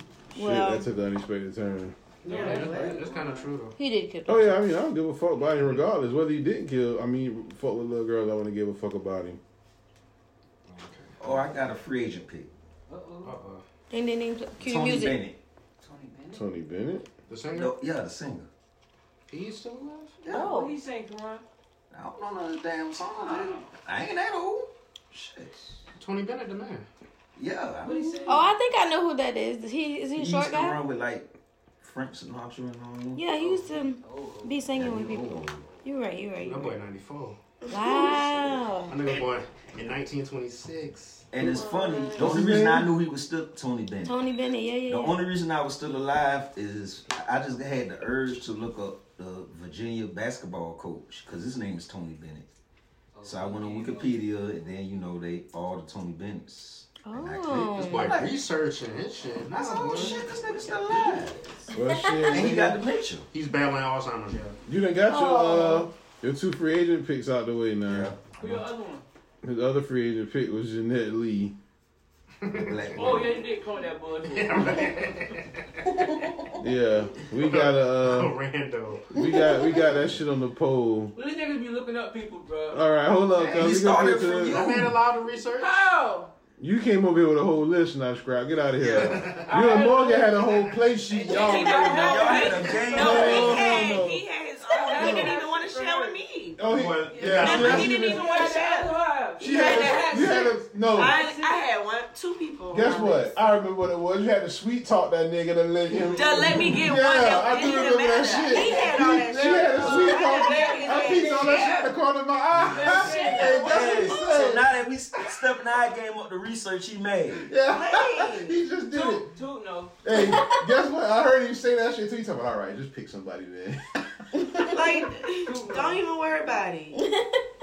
Well- Shit, that took an unexpected turn. Yeah, that's, that's kind of true though. He did kill. Oh yeah, I mean I don't give a fuck about him regardless whether he didn't kill. I mean, fuck with little girls, I want to give a fuck about him. Oh, I got a free agent pick. Uh, And then they cue Tony music. Bennett. Tony Bennett, the singer. No, yeah, the singer. He's still alive. Oh, he sang Quran. I don't know none of the damn song, dude. I ain't that old. Shit. Tony Bennett, the man. Yeah. I What he said? Oh, I think I know who that is. He is he a He short used to guy? run with like Frank Sinatra and all them. Yeah, he used to be singing with people. You're right. You're right. You're That right. boy ninety four. Wow. I knew that boy in nineteen twenty six. And it's funny. The only reason I knew he was still Tony Bennett. Tony Bennett. Yeah, yeah. The yeah. only reason I was still alive is I just had the urge to look up the Virginia basketball coach because his name is Tony Bennett. So I went on Wikipedia and then you know they all the Tony Bennett's. This boy researching his shit. That's Nah, oh boy. shit, this nigga still alive. Well, shit, And he nigga. got the picture. He's battling Alzheimer's. Yeah. you done got your uh, Oh. your two free agent picks out the way now. Who your other one? His other free agent pick was Jeanette Lee. Oh, yeah, you did call that boy. Oh, Yeah, we got a uh, Rando. we got we got that shit on the poll. Well, these niggas be looking up people, bro. All right, hold up, cuz we gonna get to That man the, allowed to research. How? You came over here with a whole list, now scrap. Get out of here. You and Morgan had a whole play sheet. Y'all already He never know. had Y'all had one. a game. No, No, he had. no, no. He had his own. He didn't even want to share with me. Oh, he, yeah, Remember, he didn't even want to share. She had a- you had a- no. I, I had one, two people. Guess what? I remember what it was. You had to sweet talk that nigga to let him. To let me get one Yeah, that I do didn't remember that matter. shit. He had all that she shit. had a sweet talk. Yeah. I peeped on that shit in the corner of my eye. Hey, Hey, that's what so I'm now that we stepping our game up, the research he made. Yeah. he just did it. Toot, toot, no. Hey, guess what? I heard you say that shit too. You talking about, all right, just pick somebody then. Like, don't even worry about it.